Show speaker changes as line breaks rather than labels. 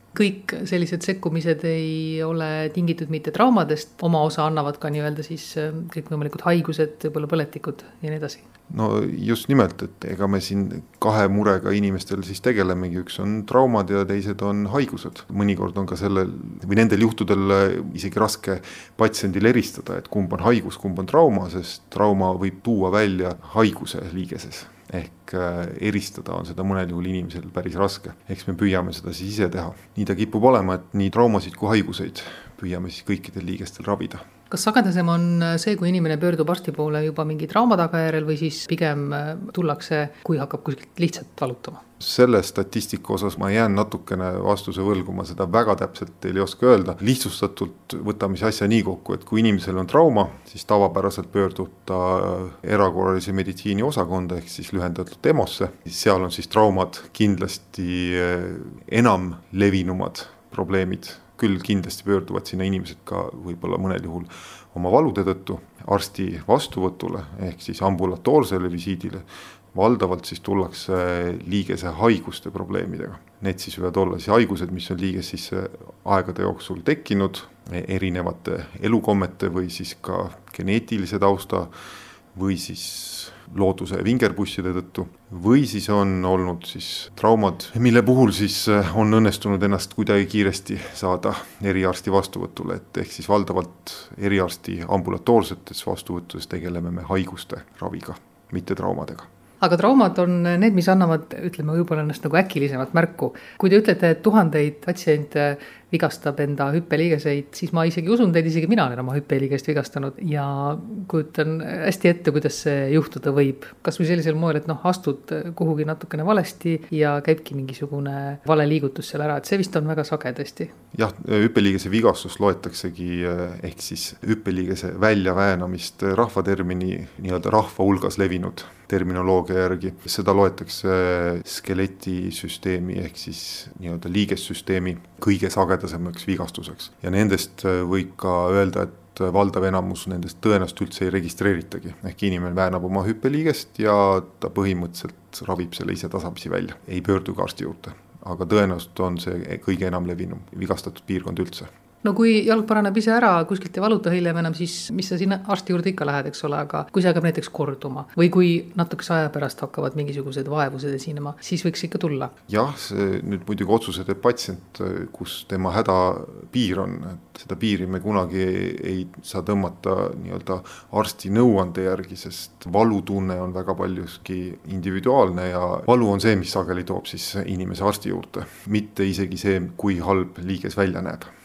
kõik sellised sekkumised ei ole tingitud mitte traumadest, oma osa annavad ka nii-öelda siis äh, kõikvõimalikud haigused, võib-olla põletikud ja nii edasi.
no just nimelt, et ega me siin kahe murega inimestel siis tegelemegi, üks on traumad ja teised on haigused. mõnikord on ka sellel või nendel juhtudel äh, isegi raske patsiendil eristada, et kumb on haigus, kumb on trauma, sest trauma võib tuua välja haiguse liigeses ehk äh, eristada on seda mõnel juhul inimesel päris raske. eks me püüame seda siis ise teha. nii ta kipub olema, et nii traumasid kui haiguseid püüame siis kõikidel liigestel ravida.
Kas sagedasem on äh, see, kui inimene pöördub arsti poole juba mingi trauma tagajärjel või siis pigem äh, tullakse, kui hakkab kuskilt lihtsalt valutama?
selle statistika osas ma jään natukene vastuse võlgu, ma seda väga täpselt teile ei oska öelda. lihtsustatult võtame siis asja nii kokku, et kui inimesel on trauma, siis tavapäraselt pöördub ta erakorralise meditsiini osakonda ehk siis lühendatult EMO-sse. seal on siis traumad kindlasti enam levinumad probleemid, küll kindlasti pöörduvad sinna inimesed ka võib-olla mõnel juhul oma valude tõttu arsti vastuvõtule ehk siis ambulatoorsele visiidile valdavalt siis tullakse liigese haiguste probleemidega. Need siis võivad olla siis haigused, mis on liiges sisse aegade jooksul tekkinud erinevate elukommete või siis ka geneetilise tausta või siis looduse vingerpusside tõttu. Või siis on olnud siis traumad, mille puhul siis on õnnestunud ennast kuidagi kiiresti saada eriarsti vastuvõtule, et ehk siis valdavalt eriarsti ambulatoorsetes vastuvõttudes tegeleme me haiguste raviga, mitte traumadega.
Aga traumad on need, mis annavad, ütleme võib-olla ennast nagu äkilisemalt märku. kui te ütlete, et tuhandeid patsiente vigastab enda hüppeliigeseid, siis ma isegi usun teid, isegi mina olen oma hüppeliigest vigastanud ja kujutan hästi ette, kuidas see juhtuda võib. kasvõi sellisel moel, et noh, astud kuhugi natukene valesti ja käibki mingisugune vale liigutus seal ära, et see vist on väga sage tõesti.
jah, hüppeliigese vigastust loetaksegi ehk siis hüppeliigese väljaväänamist rahvatermini nii-öelda rahva hulgas levinud terminoloogia järgi, seda loetakse skeletisüsteemi ehk siis nii-öelda liigessüsteemi kõige sagedasemaks vigastuseks. Ja nendest võib ka öelda, et valdav enamus nendest tõenäoliselt üldse ei registreeritagi, ehk inimene väänab oma hüppeliigest ja ta põhimõtteliselt ravib selle ise tasapisi välja, ei pöördu ka arsti juurde. aga tõenäoliselt on see kõige enam levinum vigastatud piirkond üldse
no kui jalg paraneb ise ära, kuskilt ei valuta hiljem enam, siis mis sa sinna arsti juurde ikka lähed, eks ole, aga kui see hakkab näiteks korduma või kui natukese aja pärast hakkavad mingisugused vaevused esinema, siis võiks ikka tulla.
jah, see nüüd muidugi otsuse teeb patsient, kus tema hädapiir on, et seda piiri me kunagi ei, ei saa tõmmata nii-öelda arsti nõuande järgi, sest valutunne on väga paljuski individuaalne ja valu on see, mis sageli toob siis inimese arsti juurde, mitte isegi see, kui halb liiges välja näeb